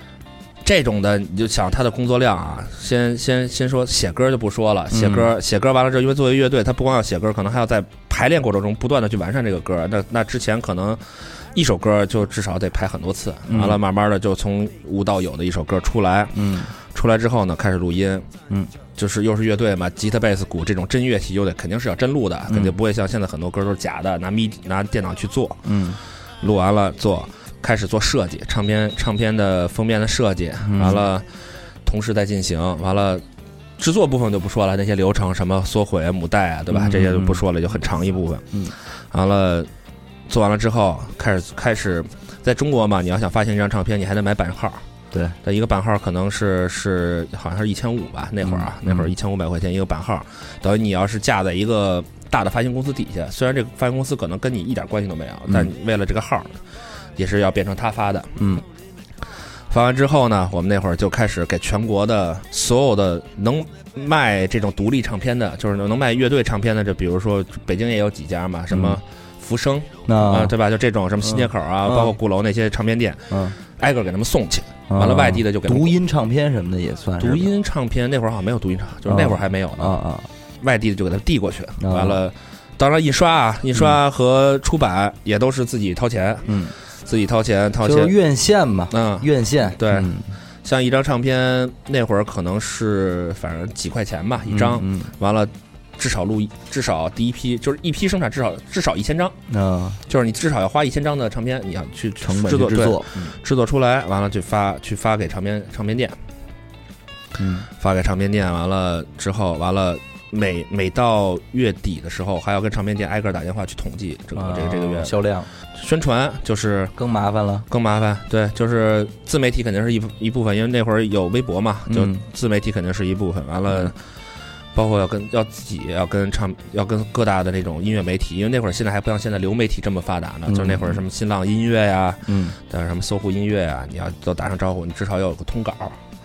这种的你就想他的工作量啊，先先先说写歌就不说了，写歌嗯写歌完了之后，因为作为乐队，他不光要写歌，可能还要在排练过程中不断的去完善这个歌。那那之前可能一首歌就至少得排很多次，嗯完了慢慢的就从无到有的一首歌出来，嗯出来之后呢，开始录音，嗯，就是又是乐队嘛，吉他、贝斯、鼓这种真乐器，又得肯定是要真录的，嗯肯定不会像现在很多歌都是假的，拿咪拿电脑去做，嗯录完了做，开始做设计，唱片唱片的封面的设计，嗯完了，同时在进行，完了。制作部分就不说了，那些流程什么缩回、母带啊，对吧？嗯这些就不说了，就很长一部分。嗯，完了，做完了之后，开始开始，在中国嘛，你要想发行一张唱片，你还得买版号。对，但一个版号可能是是好像是一千五吧，那会儿啊，嗯那会儿嗯一千五百块钱一个版号，等于你要是架在一个大的发行公司底下，虽然这个发行公司可能跟你一点关系都没有，嗯但为了这个号，也是要变成他发的。嗯发完之后呢，我们那会儿就开始给全国的所有的能卖这种独立唱片的，就是能卖乐队唱片的，就比如说北京也有几家嘛，什么福生嗯啊那啊，对吧？就这种什么新街口啊，嗯啊包括鼓楼那些唱片店，嗯挨个给他们送去。完了外地的就给他们读音唱片什么的也算啊是吧读音唱片那会儿好像没有读音唱，就是那会儿还没有啊呢，啊，外地的就给他们递过去，啊完了。当然，印刷啊，印刷和出版也都是自己掏钱，嗯，自己掏钱掏就是钱。院线嘛，嗯，院线对嗯像一张唱片那会儿可能是反正几块钱吧一张，嗯完了至少录一至少第一批就是一批生产至少至少一千张，嗯啊，就是你至少要花一千张的唱片，你要去成本制作制对作，制作出来，完了去发去发给唱片唱片店，嗯发给唱片店，完了之后完了。每每到月底的时候，还要跟唱片店挨个打电话去统计这个、啊这个这个月销量宣传，就是更麻烦了，更麻烦。对，就是自媒体肯定是一部一部分，因为那会儿有微博嘛，就嗯自媒体肯定是一部分。完了嗯，包括要跟要自己要跟唱要跟各大的那种音乐媒体，因为那会儿现在还不像现在流媒体这么发达呢，嗯就是那会儿什么新浪音乐呀，嗯呃什么搜狐音乐呀，你要都打上招呼，你至少要有个通稿。